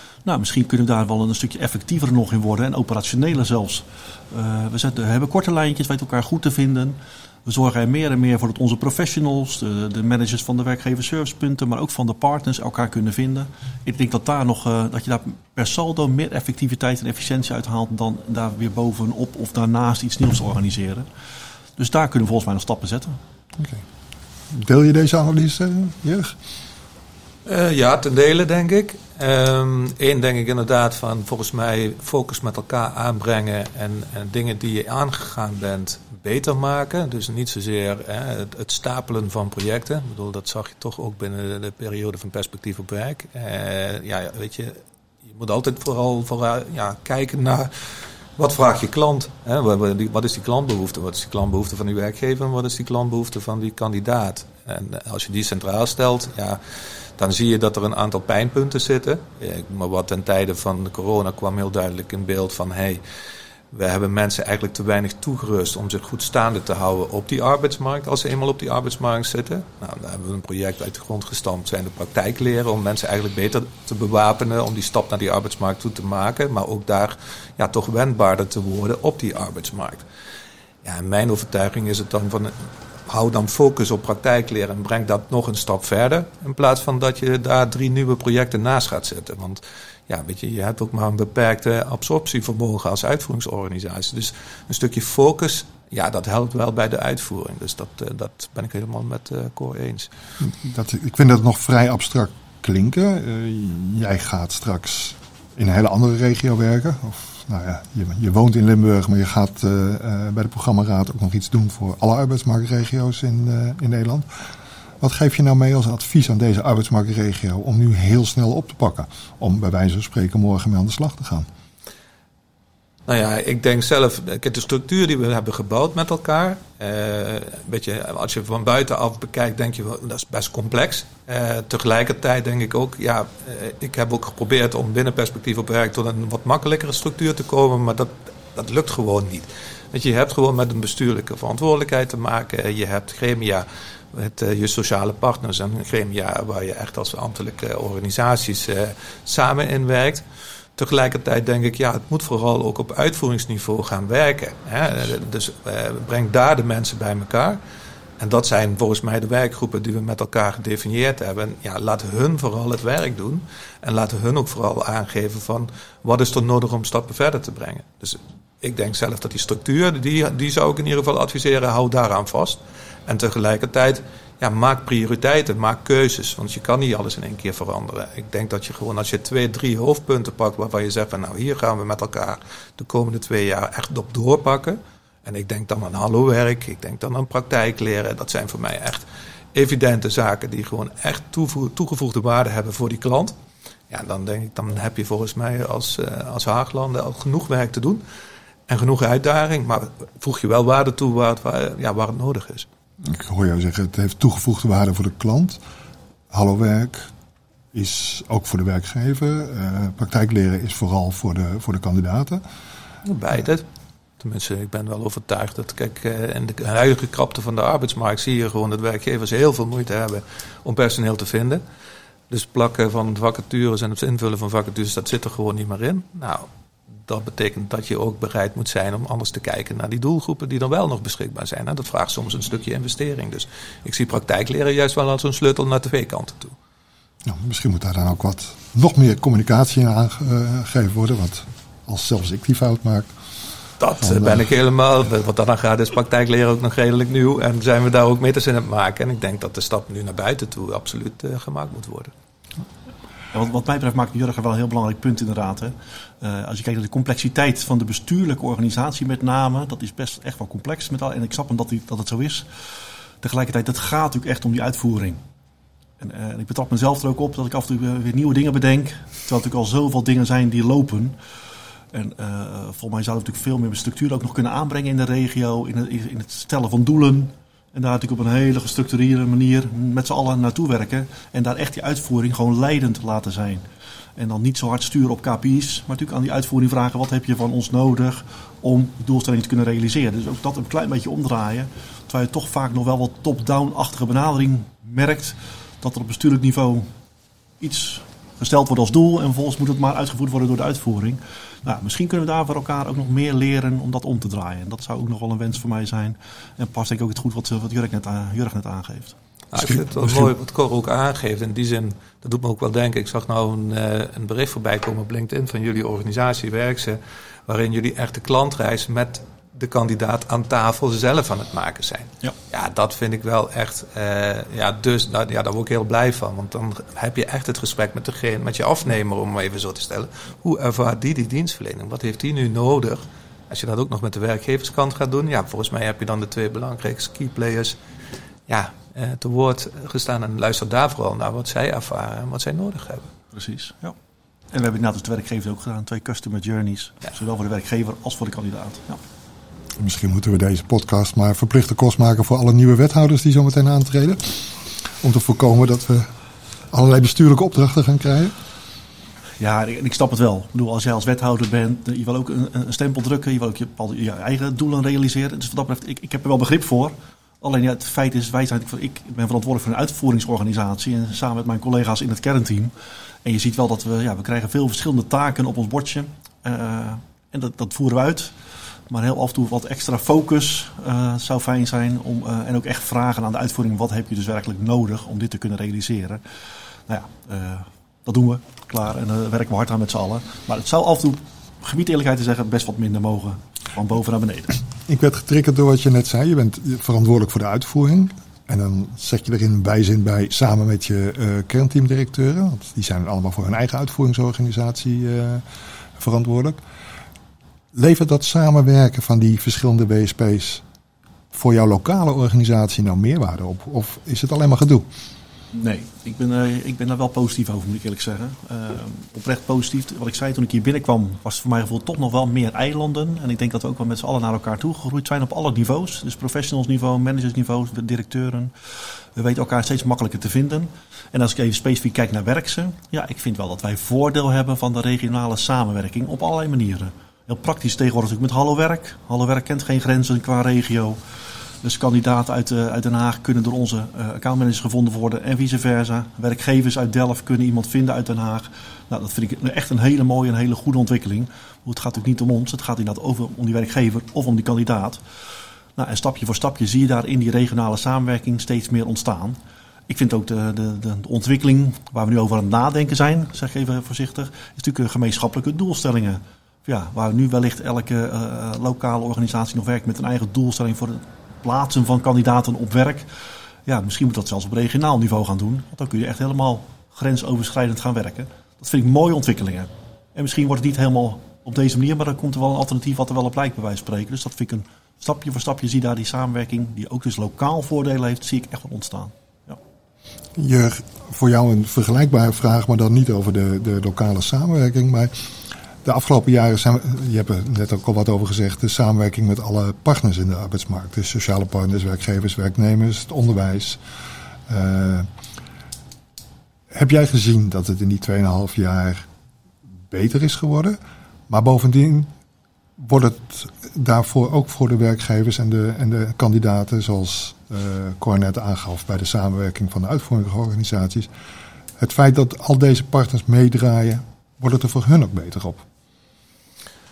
Nou, misschien kunnen we daar wel een stukje effectiever nog in worden en operationeler zelfs. Uh, we zetten, hebben korte lijntjes, weten elkaar goed te vinden. We zorgen er meer en meer voor dat onze professionals, de, de managers van de werkgeverservicepunten, maar ook van de partners elkaar kunnen vinden. Ik denk dat, daar nog, uh, dat je daar per saldo meer effectiviteit en efficiëntie uithaalt dan daar weer bovenop of daarnaast iets nieuws te organiseren. Dus daar kunnen we volgens mij nog stappen zetten. Okay. Deel je deze analyse, Jurg? Uh, ja, ten dele denk ik. Eén ehm, denk ik inderdaad van volgens mij focus met elkaar aanbrengen en, en dingen die je aangegaan bent beter maken. Dus niet zozeer hè, het, stapelen van projecten. Ik bedoel, dat zag je toch ook binnen de, periode van perspectief op werk. Uh, ja, weet je, je moet altijd vooral, vooral ja, kijken naar wat vraagt je klant? Hè? Wat is die klantbehoefte? Wat is die klantbehoefte van die werkgever en wat is die klantbehoefte van die kandidaat? En als je die centraal stelt, ja, dan zie je dat er een aantal pijnpunten zitten. Maar wat ten tijde van de corona kwam heel duidelijk in beeld van... Hey, we hebben mensen eigenlijk te weinig toegerust om zich goed staande te houden op die arbeidsmarkt, als ze eenmaal op die arbeidsmarkt zitten. Nou, daar hebben we een project uit de grond gestampt, zijn de praktijkleren, om mensen eigenlijk beter te bewapenen, om die stap naar die arbeidsmarkt toe te maken, maar ook daar ja, toch wendbaarder te worden op die arbeidsmarkt. Ja, mijn overtuiging is het dan van, hou dan focus op praktijkleren en breng dat nog een stap verder, in plaats van dat je daar drie nieuwe projecten naast gaat zetten. Want ja, weet je, je hebt ook maar een beperkte absorptievermogen als uitvoeringsorganisatie. Dus een stukje focus, ja, dat helpt wel bij de uitvoering. Dus dat, uh, dat ben ik helemaal met uh, eens. Dat, ik vind dat nog vrij abstract klinken. Uh, jij gaat straks in een hele andere regio werken. Of, nou ja, je, je woont in Limburg, maar je gaat bij de programmaraad ook nog iets doen voor alle arbeidsmarktregio's in, in Nederland. Wat geef je nou mee als advies aan deze arbeidsmarktregio om nu heel snel op te pakken? Om bij wijze van spreken morgen mee aan de slag te gaan? Nou ja, ik denk zelf, de structuur die we hebben gebouwd met elkaar. Eh, weet je, als je van buitenaf bekijkt, denk je dat is best complex. Eh, tegelijkertijd denk ik ook, ja, eh, ik heb ook geprobeerd om binnen perspectief op werk tot een wat makkelijkere structuur te komen, maar dat, dat lukt gewoon niet. Want je hebt gewoon met een bestuurlijke verantwoordelijkheid te maken. Je hebt gremia met uh, je sociale partners en gremia waar je echt als ambtelijke organisaties uh, samen in werkt. Tegelijkertijd denk ik, ja, het moet vooral ook op uitvoeringsniveau gaan werken. Hè? Dus uh, breng daar de mensen bij elkaar. En dat zijn volgens mij de werkgroepen die we met elkaar gedefinieerd hebben. Ja, laten hun vooral het werk doen. En laten hun ook vooral aangeven van wat is er nodig om stappen verder te brengen. Dus ik denk zelf dat die structuur, die, die zou ik in ieder geval adviseren, hou daaraan vast. En tegelijkertijd, ja, maak prioriteiten, maak keuzes. Want je kan niet alles in één keer veranderen. Ik denk dat je gewoon, als je twee, drie hoofdpunten pakt waarvan je zegt van nou hier gaan we met elkaar de komende twee jaar echt op doorpakken. En ik denk dan aan hallo-werk, ik denk dan aan praktijkleren. Dat zijn voor mij echt evidente zaken die gewoon echt toegevoegde waarde hebben voor die klant. Ja, dan denk ik, dan heb je volgens mij als, uh, als Haaglanden al genoeg werk te doen. En genoeg uitdaging, maar voeg je wel waarde toe waar, ja, waar het nodig is. Ik hoor jou zeggen, het heeft toegevoegde waarde voor de klant. Hallo werk is ook voor de werkgever. Uh, praktijkleren is vooral voor de, voor de kandidaten. Beide. Tenminste, ik ben wel overtuigd dat, kijk, eh, in de huidige krapte van de arbeidsmarkt zie je gewoon dat werkgevers heel veel moeite hebben om personeel te vinden. Dus plakken van vacatures en het invullen van vacatures, dat zit er gewoon niet meer in. Nou, dat betekent dat je ook bereid moet zijn om anders te kijken naar die doelgroepen die dan wel nog beschikbaar zijn. En dat vraagt soms een stukje investering. Dus ik zie praktijkleren juist wel als een sleutel naar twee kanten toe. Nou, misschien moet daar dan ook wat nog meer communicatie in aangegeven worden. Want als zelfs ik die fout maak. Dat dan, ben ik helemaal. Wat dan gaat is praktijkleren ook nog redelijk nieuw. En zijn we daar ook meters in het maken. En ik denk dat de stap nu naar buiten toe absoluut gemaakt moet worden wat, mij betreft maakt Jurgen wel een heel belangrijk punt inderdaad. Hè. Uh, als je kijkt naar de complexiteit van de bestuurlijke organisatie met name. Dat is best echt wel complex. Met al, en ik snap hem dat, die, dat het zo is. Tegelijkertijd, het gaat natuurlijk echt om die uitvoering. En, uh, ik betrap mezelf er ook op dat ik af en toe weer nieuwe dingen bedenk. Terwijl er natuurlijk al zoveel dingen zijn die lopen. En uh, volgens mij zou het natuurlijk veel meer structuur ook nog kunnen aanbrengen in de regio. In het, in het stellen van doelen. En daar natuurlijk op een hele gestructureerde manier met z'n allen naartoe werken. En daar echt die uitvoering gewoon leidend laten zijn. En dan niet zo hard sturen op KPI's, maar natuurlijk aan die uitvoering vragen: wat heb je van ons nodig om de doelstelling te kunnen realiseren? Dus ook dat een klein beetje omdraaien. Terwijl je toch vaak nog wel wat top-down-achtige benadering merkt. Dat er op bestuurlijk niveau iets gesteld wordt als doel en vervolgens moet het maar uitgevoerd worden door de uitvoering. Nou, misschien kunnen we daar voor elkaar ook nog meer leren om dat om te draaien. En dat zou ook nog wel een wens voor mij zijn. En past denk ik ook het goed wat, wat Jurk, net, Jurk net aangeeft. Nou, ik vind het wel mooi wat Cor ook aangeeft. In die zin, dat doet me ook wel denken. Ik zag nou een, eh, een bericht voorbij komen op LinkedIn van jullie organisatie Werkse. Waarin jullie echt de klantreis met de kandidaat aan tafel zelf aan het maken zijn. Ja, ja dat vind ik wel echt. Uh, ja, dus nou, ja, daar word ik heel blij van. Want dan heb je echt het gesprek met degene, met je afnemer, om even zo te stellen. Hoe ervaart die die dienstverlening? Wat heeft die nu nodig? Als je dat ook nog met de werkgeverskant gaat doen, ja, volgens mij heb je dan de twee belangrijkste key players ja, uh, te woord gestaan. En luister daar vooral naar wat zij ervaren en wat zij nodig hebben. Precies, ja. En we hebben inderdaad de werkgever ook gedaan. Twee customer journeys. Ja. Zowel voor de werkgever als voor de kandidaat. Ja. Misschien moeten we deze podcast maar verplichte kost maken voor alle nieuwe wethouders die zometeen aantreden. Om te voorkomen dat we allerlei bestuurlijke opdrachten gaan krijgen. Ja, ik snap het wel. Ik bedoel, als jij als wethouder bent, je wil ook een, een stempel drukken, je wil ook je, je eigen doelen realiseren. Dus wat dat betreft, ik, ik heb er wel begrip voor. Alleen ja, het feit is, wij zijn, ik ben verantwoordelijk voor een uitvoeringsorganisatie en samen met mijn collega's in het kernteam. En je ziet wel dat we, ja, we krijgen veel verschillende taken op ons bordje. Eh, en dat, dat voeren we uit. Maar heel af en toe wat extra focus eh, zou fijn zijn. Om, eh, en ook echt vragen aan de uitvoering, wat heb je dus werkelijk nodig om dit te kunnen realiseren. Nou ja, eh, dat doen we. Klaar. En daar werken we hard aan met z'n allen. Maar het zou af en toe, gebied eerlijkheid te zeggen, best wat minder mogen. Van boven naar beneden. Ik werd getriggerd door wat je net zei. Je bent verantwoordelijk voor de uitvoering. En dan zet je er in bijzin bij samen met je kernteamdirecteuren. Want die zijn allemaal voor hun eigen uitvoeringsorganisatie verantwoordelijk. Levert dat samenwerken van die verschillende WSP's voor jouw lokale organisatie nou meerwaarde op? Of is het alleen maar gedoe? Nee, ik ben, eh, ik ben daar wel positief over, moet ik eerlijk zeggen. Eh, oprecht positief. Wat ik zei toen ik hier binnenkwam, was voor mijn gevoel toch nog wel meer eilanden. En ik denk dat we ook wel met z'n allen naar elkaar toe gegroeid zijn op alle niveaus. Dus professionals-niveau, managersniveau, directeuren. We weten elkaar steeds makkelijker te vinden. En als ik even specifiek kijk naar werksen, ja, ik vind wel dat wij voordeel hebben van de regionale samenwerking op allerlei manieren. Heel praktisch tegenwoordig met Hallo Werk. Kent geen grenzen qua regio. Dus kandidaten uit, eh, uit Den Haag kunnen door onze eh, accountmanagers gevonden worden en vice versa. Werkgevers uit Delft kunnen iemand vinden uit Den Haag. Nou, dat vind ik echt een hele mooie en hele goede ontwikkeling. Het gaat natuurlijk niet om ons, het gaat inderdaad over om die werkgever of om die kandidaat. Nou, en stapje voor stapje zie je daar in die regionale samenwerking steeds meer ontstaan. Ik vind ook de, de, de, ontwikkeling waar we nu over aan het nadenken zijn, zeg even voorzichtig, is natuurlijk gemeenschappelijke doelstellingen. Ja, waar nu wellicht elke eh, lokale organisatie nog werkt met een eigen doelstelling voor het plaatsen van kandidaten op werk. Ja, misschien moet dat zelfs op regionaal niveau gaan doen. Want dan kun je echt helemaal grensoverschrijdend gaan werken. Dat vind ik mooie ontwikkelingen. En misschien wordt het niet helemaal op deze manier, maar dan komt er wel een alternatief wat er wel op lijkt bij wijze spreken. Dus dat vind ik een stapje voor stapje zie je daar die samenwerking, die ook dus lokaal voordelen heeft, zie ik echt wel ontstaan. Ja. Jur, voor jou een vergelijkbare vraag, maar dan niet over de, de lokale samenwerking. Maar de afgelopen jaren zijn je hebt er net ook al wat over gezegd, de samenwerking met alle partners in de arbeidsmarkt. Dus sociale partners, werkgevers, werknemers, het onderwijs. Uh, heb jij gezien dat het in die 2,5 jaar beter is geworden? Maar bovendien wordt het daarvoor ook voor de werkgevers en de, en de kandidaten, zoals uh, Cor net aangaf bij de samenwerking van de uitvoeringsorganisaties, het feit dat al deze partners meedraaien, wordt het er voor hun ook beter op?